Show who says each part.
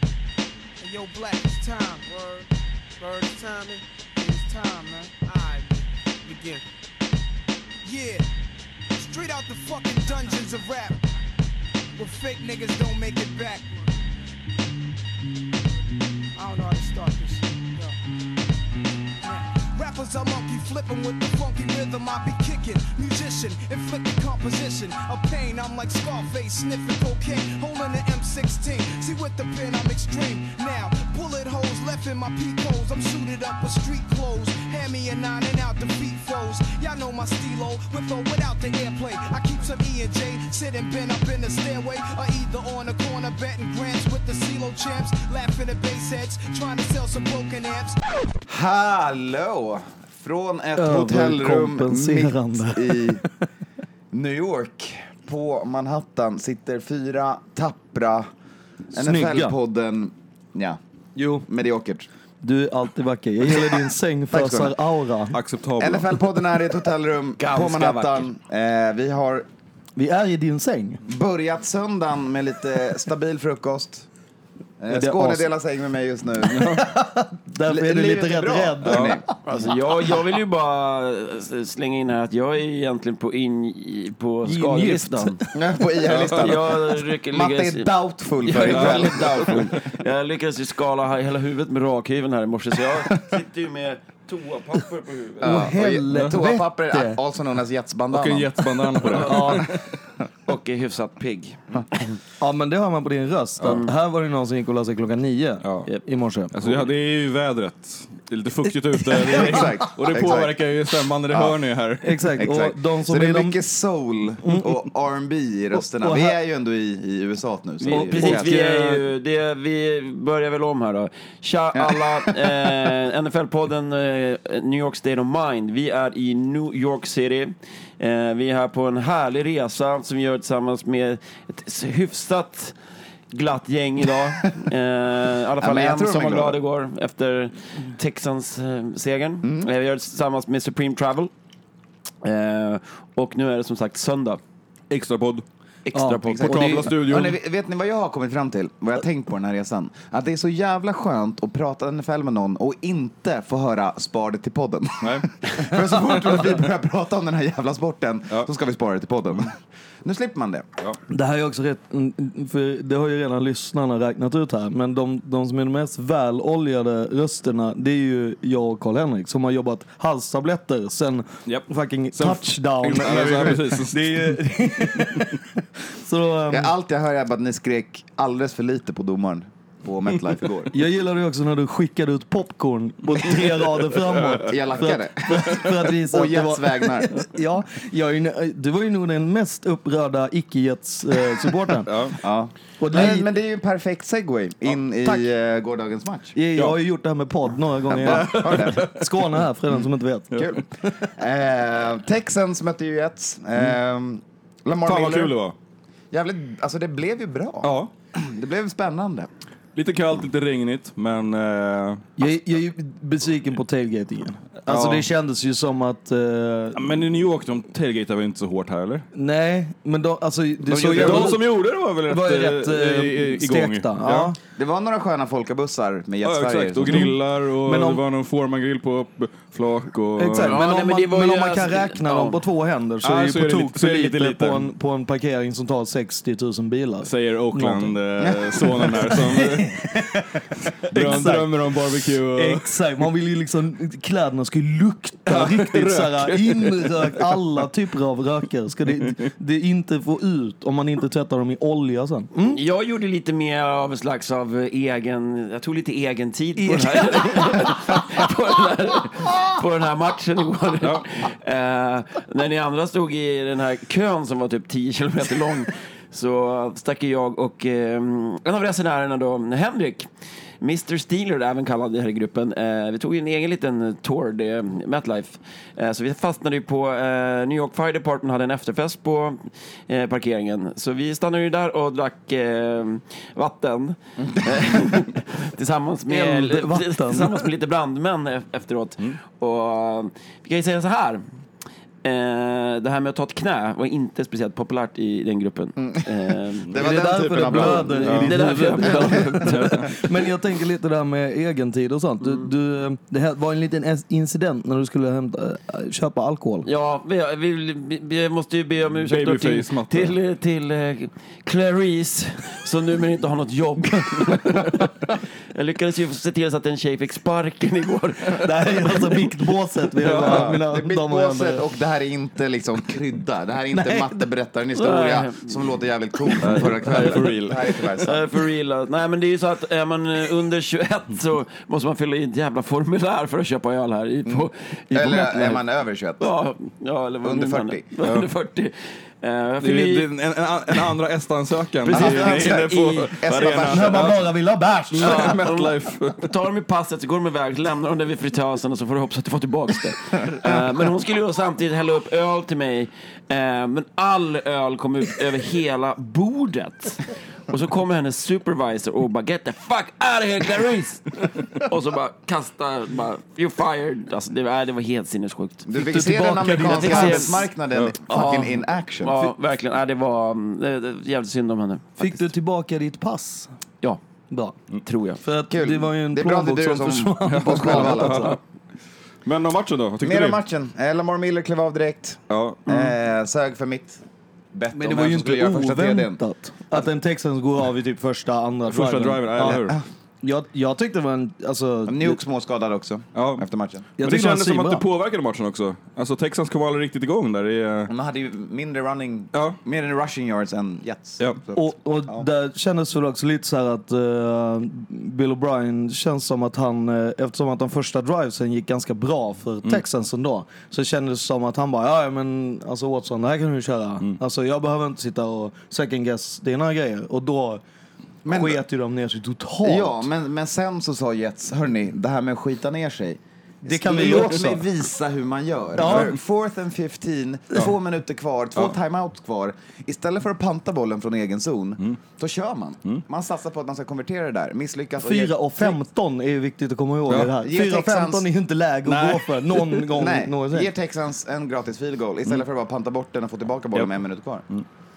Speaker 1: Yo, Black, it's time. Word. Word, it's time. It's time, man. Alright, begin. Yeah. Straight out the fucking dungeons of rap. Where fake niggas don't make it back. I don't know how to start this. Yo. Rappers are monkey flipping with the funky rhythm I be kicking. Musician, inflicting composition of pain. I'm like Scarface sniffing cocaine, holding an M16. See with the pen I'm extreme. Now bullet holes left in my peak holes. I'm suited up with street clothes. Hand me a nine and out defeat foes. Y'all know my stilo with or without the airplay. I keep some E and J sitting bent up in the stairway, or either on the corner betting grants with the CeeLo champs, laughing at bass heads, trying to sell some broken amps.
Speaker 2: Hallå! Från ett hotellrum mitt i New York på Manhattan sitter fyra tappra. NFL-podden, ja,
Speaker 3: Jo,
Speaker 2: mediokert.
Speaker 3: du är alltid vacker. Jag gillar din sängfösar-aura.
Speaker 2: NFL-podden är i ett hotellrum på Manhattan. Eh, vi har
Speaker 3: Vi är i din säng.
Speaker 2: börjat söndagen med lite stabil frukost. Eh, Skåne delar säng med mig just nu.
Speaker 3: Därför är du lite rädd. rädd.
Speaker 2: hörni.
Speaker 4: Alltså, jag, jag vill ju bara slänga in här att jag är egentligen på, in, på skadelistan.
Speaker 2: på IR-listan.
Speaker 4: Jag
Speaker 2: Matte är doubtful
Speaker 4: Jag
Speaker 2: för ikväll.
Speaker 4: väldigt doubtful. Jag lyckades ju skala hela huvudet med rakhyveln här i morse så jag sitter ju med toapapper på huvudet.
Speaker 3: Åh, helvete.
Speaker 2: Toapapper, also known as
Speaker 5: Och en
Speaker 2: jetsbandana.
Speaker 5: på det.
Speaker 3: Ja,
Speaker 4: Och är hyfsat pigg.
Speaker 3: ja, men det hör man på din röst. att Här var det någon som gick och la sig klockan nio
Speaker 5: Ja.
Speaker 3: i morse.
Speaker 5: Alltså, ja, det är ju vädret. Det är lite fuktigt ute.
Speaker 2: Exakt.
Speaker 5: Och det påverkar ju stämman, det hör ni här.
Speaker 3: Exakt.
Speaker 2: Exakt.
Speaker 3: Och de som
Speaker 2: så det
Speaker 3: är
Speaker 2: är
Speaker 3: de...
Speaker 2: mycket soul och R&B i rösterna.
Speaker 3: och
Speaker 2: vi
Speaker 3: här-
Speaker 2: är ju ändå i, i USA nu. Så
Speaker 4: Vi,
Speaker 2: ju-
Speaker 4: precis, vi,
Speaker 3: Och,
Speaker 4: är ju, det, vi börjar väl om här då. Tja alla, eh, NFL-podden eh, New York State of Mind. Vi är i New York City. Eh, vi är här på en härlig resa som vi gör tillsammans med ett hyfsat glatt gäng idag. Eh, I alla fall
Speaker 2: jag
Speaker 4: en som
Speaker 2: är
Speaker 4: var glad igår efter Texans-segern.
Speaker 2: Mm.
Speaker 4: Eh, vi gör det tillsammans med Supreme Travel. Eh, och nu är det som sagt söndag.
Speaker 5: Extra podd.
Speaker 4: Extra
Speaker 3: Ja.
Speaker 5: Portabla studion.
Speaker 2: Vet- vet ni vad jag har kommit fram till? Vad jag har tänkt på den här resan? Att det är så jävla skönt att prata NFL med någon och inte få höra spar det till podden.
Speaker 5: Nej.
Speaker 2: För så fort vi börjar prata om den här jävla sporten
Speaker 5: Ja.
Speaker 2: så ska vi spara det till podden. Nu slipper man det.
Speaker 3: Det här är också rätt, mm, för det har ju redan lyssnarna räknat ut här, men de, de som är de mest väloljade rösterna, det är ju jag och Karl-Henrik som har jobbat halstabletter sen
Speaker 5: Japp.
Speaker 3: fucking
Speaker 5: Sen-
Speaker 3: touchdown.
Speaker 5: Ja, precis.
Speaker 3: det är ju... Så, um,
Speaker 2: Ja, allt jag hör är bara att ni skrek alldeles för lite på domaren på MetLife igår.
Speaker 3: jag gillade också när du skickade ut popcorn på tre rader framåt.
Speaker 2: Jag lackade.
Speaker 3: För att, för att visa det
Speaker 2: Jets
Speaker 3: var...
Speaker 2: vägnar.
Speaker 3: Ja, jag är, du var ju nog den mest upprörda icke-Jets-supporten.
Speaker 5: Ja.
Speaker 2: Ja.
Speaker 3: Och
Speaker 2: Men,
Speaker 3: det-
Speaker 2: men det är ju en perfekt segway in
Speaker 3: tack.
Speaker 2: i uh, gårdagens match.
Speaker 3: Jag, jag har ju gjort det här med podd några gånger.
Speaker 2: Ja?
Speaker 3: Skåne här för den som inte vet.
Speaker 2: Kul. Eh, Texans mötte ju Jets. Eh, Lamar
Speaker 5: Fan vad kul det var.
Speaker 2: Jävligt, alltså det blev ju bra.
Speaker 5: Ja.
Speaker 2: Det blev spännande.
Speaker 5: Lite kallt, lite regnigt, men... Eh,
Speaker 3: Jag, jag är ju besviken på tailgatingen. Alltså
Speaker 5: Ja.
Speaker 3: det kändes ju som att... eh,
Speaker 5: men i New York, de tailgatar väl inte så hårt här eller?
Speaker 3: nej, men de, alltså, det
Speaker 2: De
Speaker 3: såg jävla-
Speaker 5: De som gjorde det var väl rätt,
Speaker 3: var ju rätt
Speaker 5: eh,
Speaker 3: eh,
Speaker 5: i- i- igång.
Speaker 3: stekta. Ja.
Speaker 5: Ja.
Speaker 2: Det var några sköna folkabussar med
Speaker 5: Ja,
Speaker 2: Jets-färger.
Speaker 5: exakt. Och grillar och
Speaker 3: Men om-
Speaker 5: det var någon formangrill på upp- flak och...
Speaker 3: Exakt,
Speaker 4: Ja,
Speaker 3: men,
Speaker 4: nej,
Speaker 3: om,
Speaker 4: men det
Speaker 3: man,
Speaker 4: var
Speaker 3: men
Speaker 4: ju
Speaker 3: om man kan
Speaker 4: alltså-
Speaker 3: räkna
Speaker 4: ja.
Speaker 3: dem på två händer så
Speaker 5: Ja,
Speaker 3: är det
Speaker 5: så
Speaker 3: ju
Speaker 5: är
Speaker 3: på
Speaker 5: det
Speaker 3: tok
Speaker 5: lite- så
Speaker 3: för
Speaker 5: är det
Speaker 3: lite,
Speaker 5: lite lite.
Speaker 3: På, en, på en parkering som tar 60 000 bilar.
Speaker 5: Säger Oakland-sonen där som dröm,
Speaker 3: Exakt.
Speaker 5: drömmer om barbecue och...
Speaker 3: Exakt, man vill ju liksom, kläderna ska ju lukta riktigt såhär inrökt, alla typer av röker ska det, det inte få ut om man inte tvättar dem i olja sen. Mm?
Speaker 4: Jag gjorde lite mer av en slags av egen, jag tog lite egen tid på, den, här, på, den, här, på den här matchen igår. Eh, när ni andra stod i den här kön som var typ 10 kilometer lång så stack jag och eh, en av resenärerna då, Henrik, Mr Steeler, även kallad här i gruppen. Eh, vi tog ju en egen liten tour, det är MetLife. Eh, så vi fastnade ju på eh, New York Fire Department hade en efterfest på eh, parkeringen. Så vi stannade ju där och drack eh, vatten. Tillsammans, med,
Speaker 3: Eldvatten.
Speaker 4: tillsammans med lite brandmän e- efteråt. Och vi kan ju säga så här. Eh, det här med att ta ett knä var inte speciellt populärt i den gruppen. Eh,
Speaker 2: Det
Speaker 3: Det
Speaker 2: var
Speaker 3: är
Speaker 2: den
Speaker 3: därför
Speaker 2: typen
Speaker 3: det
Speaker 2: av
Speaker 3: blöder
Speaker 4: Ja. Det är därför jag.
Speaker 3: Men jag tänker lite där med egentid och sånt. Du, du, det här var en liten incident när du skulle hämta, äh, köpa alkohol.
Speaker 4: Ja, vi, vi, vi, vi måste ju be om ursäkt till, till, till eh, Clarice som numera inte har något jobb. jag lyckades ju se till så att en tjej fick sparken igår.
Speaker 3: Det här är alltså vi har, mina
Speaker 2: Det är
Speaker 3: herrar.
Speaker 2: och det här är inte liksom krydda. Det här är inte
Speaker 3: Nej.
Speaker 2: Matte berättar en historia
Speaker 4: Nej.
Speaker 2: som låter jävligt cool från förra kvällen.
Speaker 5: for real.
Speaker 2: Det här är tyvärr sant.
Speaker 4: For real. Nej men det är ju så att är man eh, under 21 så måste man fylla i ett jävla formulär för att köpa öl här i, på, i, på
Speaker 2: Eller
Speaker 4: Metlife.
Speaker 2: är man över 21?
Speaker 4: Ja, ja eller vad
Speaker 2: Under
Speaker 4: nu man är.
Speaker 2: 40.
Speaker 4: Under 40. Jag
Speaker 5: Det det en, en, en andra Estan-sökaren.
Speaker 4: Precis.
Speaker 5: inne på
Speaker 3: man bara vill ha bärs.
Speaker 4: Ja,
Speaker 5: Metlife.
Speaker 4: Tar de i passet så går de iväg, lämnar de det vid fritösen och så får du hoppas att du får tillbaka det. Eh, men hon skulle ju samtidigt hälla upp öl till mig. eh, men all öl kom ut över hela bordet. Och så kommer hennes supervisor och bara get the fuck out of here Clarice! och så bara kasta, bara you're fired. Alltså, det, var, det var helt sinnessjukt.
Speaker 2: Du fick
Speaker 3: du
Speaker 2: se den amerikanska arbetsmarknaden fucking in action.
Speaker 4: Ja, verkligen. Ja, det var mm, det, det, jävligt synd om henne.
Speaker 3: Fick du tillbaka ditt pass?
Speaker 4: Ja,
Speaker 3: Bra.
Speaker 4: tror jag.
Speaker 3: För att
Speaker 2: Kul.
Speaker 3: det var ju en plånbok som
Speaker 2: som
Speaker 3: försvann.
Speaker 2: på själva. Alltså.
Speaker 5: Men om matchen då? Vad tyckte
Speaker 2: Mer
Speaker 5: du?
Speaker 2: om matchen. Lamar Miller klev av direkt.
Speaker 5: Ja.
Speaker 2: Eh, sög för mitt bett
Speaker 3: Men
Speaker 2: om
Speaker 3: det var
Speaker 2: vem
Speaker 3: ju
Speaker 2: som skulle
Speaker 3: inte
Speaker 2: göra första TDn.
Speaker 3: oväntat att en Texans går av i typ första, andra
Speaker 5: Första driven, ja, eller hur?
Speaker 3: Jag, jag tyckte det var en... Alltså,
Speaker 2: Nuke småskadad också
Speaker 5: Ja.
Speaker 2: efter matchen.
Speaker 3: jag
Speaker 5: Men det
Speaker 3: tyckte
Speaker 5: kändes som att det påverkade matchen också. Alltså Texans kom aldrig riktigt igång där. Eh,
Speaker 2: De hade ju mindre running,
Speaker 5: Ja.
Speaker 2: mer rushing yards än Jets.
Speaker 5: Ja.
Speaker 2: Så-
Speaker 3: Och, och där kändes det väl också lite så här att eh, Bill O'Brien känns som att han, eh, eftersom att de första drivesen gick ganska bra för
Speaker 2: Mm.
Speaker 3: Texans ändå, så kändes det som att han bara, ja ja, men alltså Watson, det här kan du köra.
Speaker 2: Mm.
Speaker 3: Alltså jag behöver inte sitta och second guess dina grejer. Och då
Speaker 2: Men-
Speaker 3: sket ju de ner sig totalt.
Speaker 2: Ja, men, men sen så sa Jets, hörni, det här med att skita ner sig.
Speaker 3: Det kan vi
Speaker 2: Låt
Speaker 3: också.
Speaker 2: mig visa hur man gör.
Speaker 3: Ja.
Speaker 2: Fourth and 15, två minuter kvar, två timeout kvar. Istället för att panta bollen från egen zon,
Speaker 3: Mm.
Speaker 2: så kör man. Man satsar på att man ska konvertera det där. Misslyckas och ger-
Speaker 3: 4 och 15 är viktigt att komma ihåg
Speaker 2: Ja.
Speaker 3: det här.
Speaker 2: Ge
Speaker 3: 4 och 15 är ju inte läge att
Speaker 5: Nej.
Speaker 3: gå för någon gång
Speaker 2: Nej,
Speaker 3: någonsin.
Speaker 2: ger Texans en gratis field goal istället för att bara panta bort den och få tillbaka bollen med en minut kvar.